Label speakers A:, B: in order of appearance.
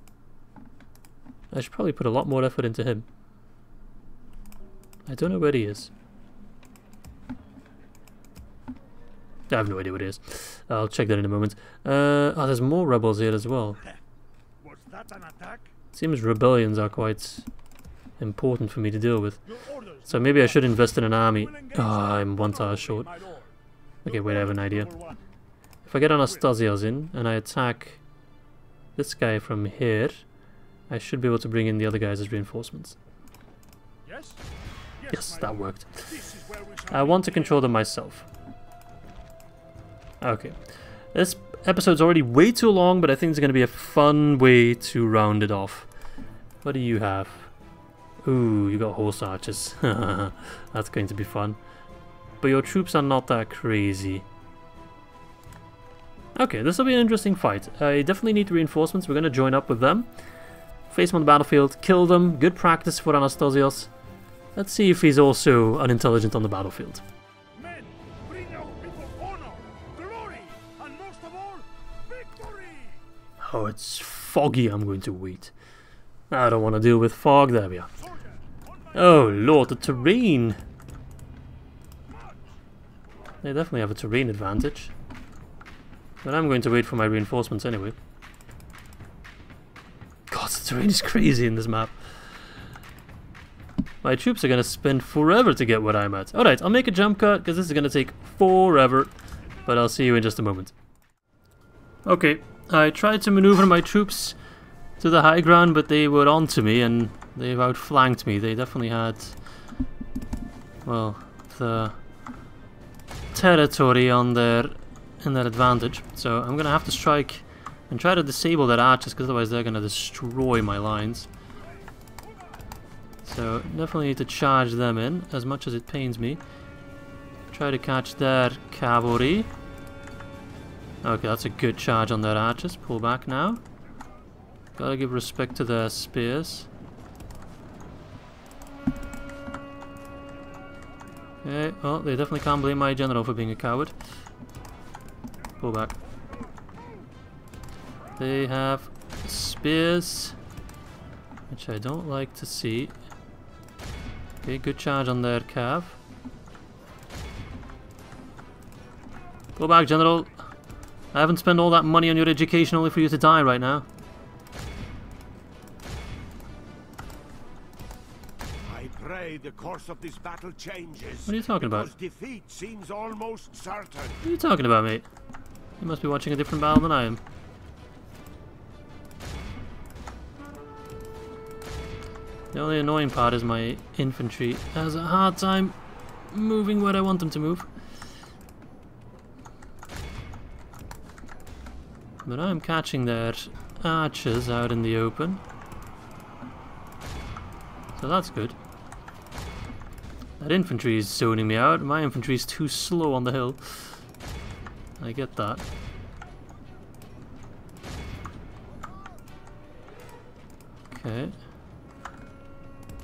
A: I should probably put a lot more effort into him. I don't know where he is. I have no idea what he is. I'll check that in a moment. Uh, oh, there's more rebels here as well.
B: Was that an attack?
A: Seems rebellions are quite important for me to deal with. So maybe I should invest in an army. Ah, I'm one tower short. Okay, wait, I have an idea. If I get Anastasios in and I attack this guy from here, I should be able to bring in the other guys as reinforcements.
B: Yes?
A: Yes, that worked.
B: This is where we shall
A: I want to control them myself. Okay. This episode's already way too long, but I think it's going to be a fun way to round it off. What do you have? Ooh, you got horse archers. That's going to be fun. But your troops are not that crazy. Okay, this will be an interesting fight. I definitely need reinforcements. We're going to join up with them. Face them on the battlefield, kill them. Good practice for Anastasios. Let's see if he's also unintelligent on the battlefield. Oh, it's foggy. I'm going to wait. I don't want to deal with fog. There we are. Oh, lord, the terrain. They definitely have a terrain advantage. But I'm going to wait for my reinforcements anyway. God, the terrain is crazy in this map. My troops are going to spend forever to get where I'm at. Alright, I'll make a jump cut because this is going to take forever. But I'll see you in just a moment. Okay, I tried to maneuver my troops to the high ground, but they were onto me and they've outflanked me. They definitely had, well, the territory on their in their advantage. So I'm gonna have to strike and try to disable their archers, because otherwise they're gonna destroy my lines. So definitely need to charge them in, as much as it pains me. Try to catch their cavalry. Okay, that's a good charge on their archers. Pull back now. Gotta give respect to their spears. Okay, well, they definitely can't blame my general for being a coward. Pull back. They have spears, which I don't like to see. Okay, good charge on their cav. Go back, General. I haven't spent all that money on your education only for you to die right now.
C: I pray the course of this battle changes.
A: What are you talking about?
C: defeat seems almost certain.
A: What are you talking about, mate? You must be watching a different battle than I am. The only annoying part is my infantry has a hard time moving where I want them to move. But I'm catching their archers out in the open. So that's good. That infantry is zoning me out. My infantry is too slow on the hill. I get that. Okay.